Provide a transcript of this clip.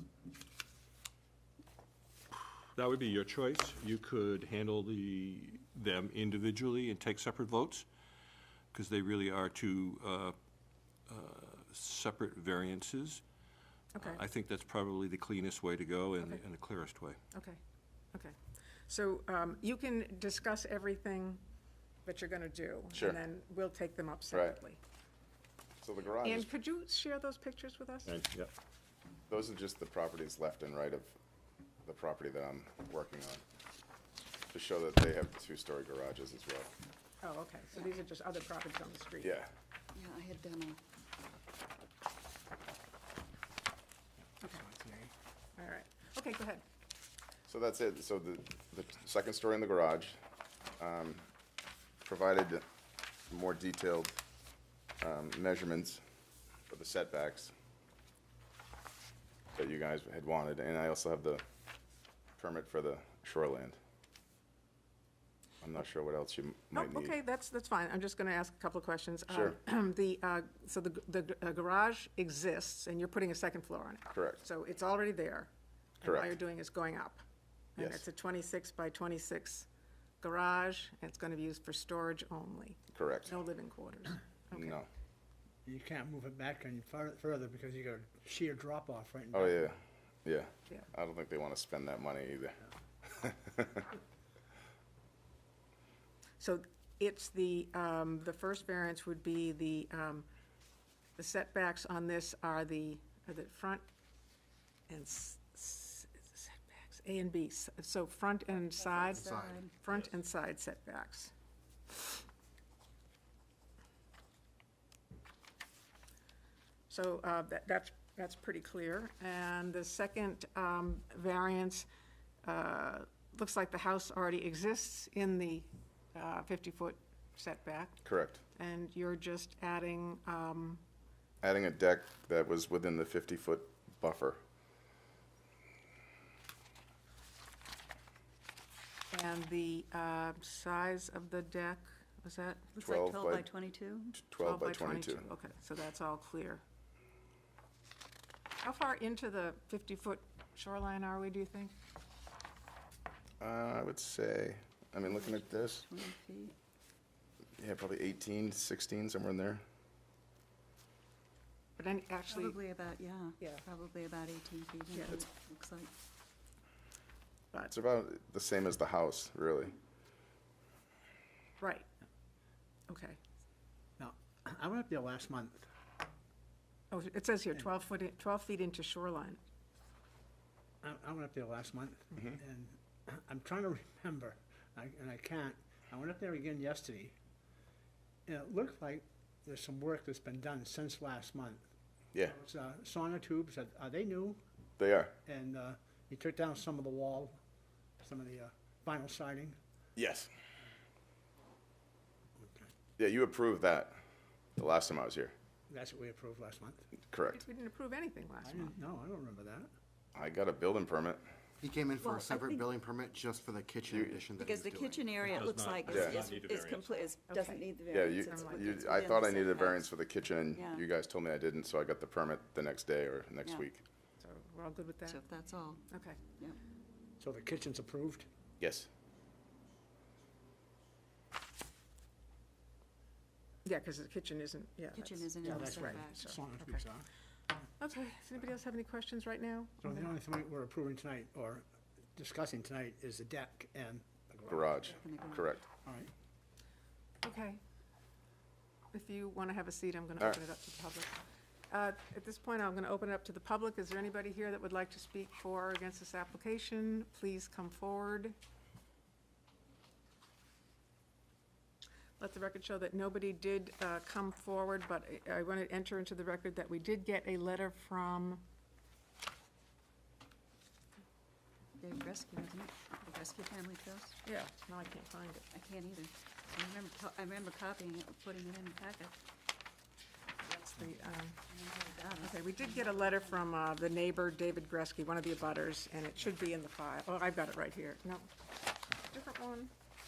That would be your choice. You could handle the, them individually and take separate votes, because they really are two uh, uh, separate variances. Okay, Uh, I think that's probably the cleanest way to go and Okay. and the clearest way. okay, okay. So um, you can discuss everything that you're going to do. Sure. And then we'll take them up separately. So the garage, is- And could you share those pictures with us? yeah. those are just the properties left and right of the property that I'm working on. To show that they have two-story garages as well. Oh, okay, so these are just other properties on the street? Yeah, Yeah, I had done a, Okay. All right, okay, go ahead. so that's it. So the, the second story in the garage, um, provided more detailed, um, measurements for the setbacks that you guys had wanted, and I also have the permit for the shoreland. I'm not sure what else you m- Oh, might need. okay, that's, that's fine. I'm just going to ask a couple of questions. Uh, Sure. The, uh, so the g- the g- uh, garage exists, and you're putting a second floor on it? Correct. So it's already there? And all Correct. you're doing is going up? And Yes. it's a 26 by 26 garage, and it's going to be used for storage only? Correct. No living quarters? Okay. No. You can't move it back any fur- further because you got a sheer drop off right in Oh, back. yeah, yeah. Yeah. I don't think they want to spend that money either. So it's the, um, the first variance would be the, um, the setbacks on this are the, are the front and s- s- setbacks, A and B, S- so front and side? Side. Front and side setbacks. So uh, that, that's, that's pretty clear. And the second um, variance, uh, looks like the house already exists in the 50-foot setback, Correct. and you're just adding, um, Adding a deck that was within the 50-foot buffer. and the uh, size of the deck, was that? looks like 12 12 by by- 22. 12 by 22. Okay, so that's all clear. How far into the 50-foot shoreline are we, do you think? Uh, I would say, I mean, looking at this, 20 feet. yeah, probably 18, 16, somewhere in there. But any, actually, Probably about, yeah. Yeah. Probably about 18 feet, in Yeah. it looks like. but, It's about the same as the house, really. right. Okay. Now, I went up there last month. Oh, it says here 12 foot, in- 12 feet into shoreline. I, I went up there last month and I'm trying to remember, I, and I can't. I went up there again yesterday. And it looked like there's some work that's been done since last month. Yeah, It's, uh, sauna tubes, are, are they new? they are. And, uh, he took down some of the wall, some of the, uh, vinyl siding. Yes. Yeah, you approved that the last time I was here. That's what we approved last month. Correct. We didn't approve anything I last month. didn't, no, I don't remember that. I got a building permit. He came in for Well, I a separate think- building permit just for the kitchen addition that he Because the was doing. kitchen area, it does looks not- like it does is, not is- need a is variance. complete, is- Okay. doesn't need the Yeah, you, variance. It's wi- you, it's I within thought the I needed a setbacks. variance for the kitchen, Yeah. and you guys told me I didn't, so I got the permit the next day or next Yeah. week. So we're all good with that? So if that's all, Okay. yeah. So the kitchen's approved? Yes. Yeah, because the kitchen isn't, yeah. Kitchen that's- isn't Yeah, in the that's right. setbacks. Sure. Sauna Okay. tubes are. Okay, does anybody else have any questions right now? So the only thing we're approving tonight, or discussing tonight, is the deck and the garage. Garage, In the garage. correct. All right. Okay. If you want to have a seat, I'm going to All right. open it up to the public. Uh, At this point, I'm going to open it up to the public. Is there anybody here that would like to speak for or against this application? Please come forward. Let the record show that nobody did uh, come forward, but I- I want to enter into the record that we did get a letter from, Dave Rescue, isn't it? The Rescue Family Trust? yeah, now I can't find it. I can't either. I remember, co- I remember copying it, putting it in the packet. That's the, um, I don't know what about it. Okay, we did get a letter from uh, the neighbor, David Gresky, one of the abutters, and it should be in the file. Oh, I've got it right here. No, different one.